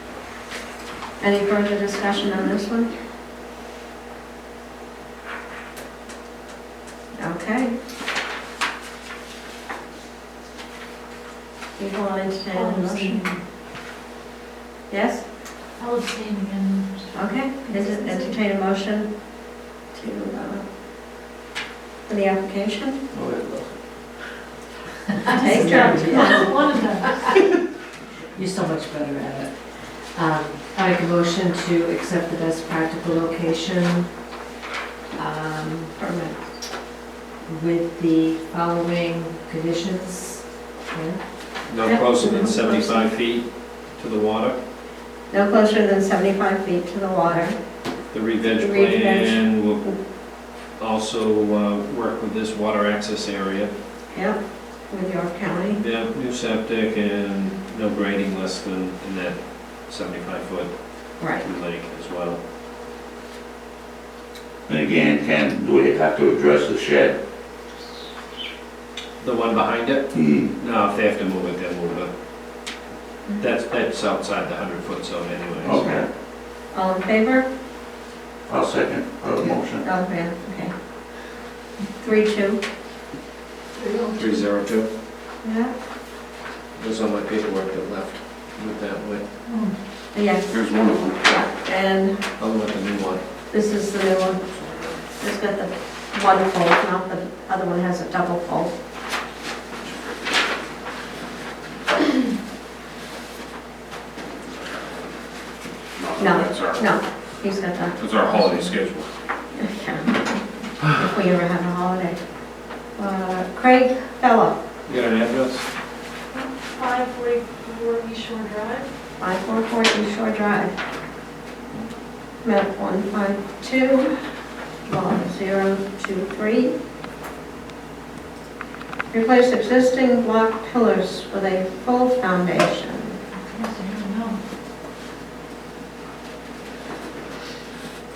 any further discussion on this one? Okay. You want to entertain I'll a motion? abstain. Yes, I'll abstain again. okay, Ent- entertain a motion to, uh, for the application? Go ahead, Russell. Take it. One of them. You're so much better at it. Um, I make a motion to accept the best practical location um, Permit. with the following conditions. Yeah? No closer than 75 feet to the water. No closer than 75 feet to the water. The revenge Reveg. plan will also uh, work with this water access area. Yep, with York County. Yeah, new septic and no grading less than in that 75 foot Right. lake as well. And again, Ken, do we have to address the shed? The one behind it? Hmm, No, if they have to move it, they'll move it. That's, that's outside the 100 foot zone anyways. okay. All in favor? I'll second the motion. All in favor, okay. Three, two. Three zero two, Yeah. was on my paperwork that left with that way, Hmm. Yes, There's one of them. and I'll let the new one. this is the new one. It's got the one fold, not the other one has a double fold. No, That's our, No, he's got that. that's our holiday schedule. Yeah. If we ever have a holiday. Uh, Craig Fellow, You got an address? 544 East Shore Drive. 544 East Shore Drive. Map 152, lot 023. Replace existing block pillars with a full foundation. Yes, I don't know.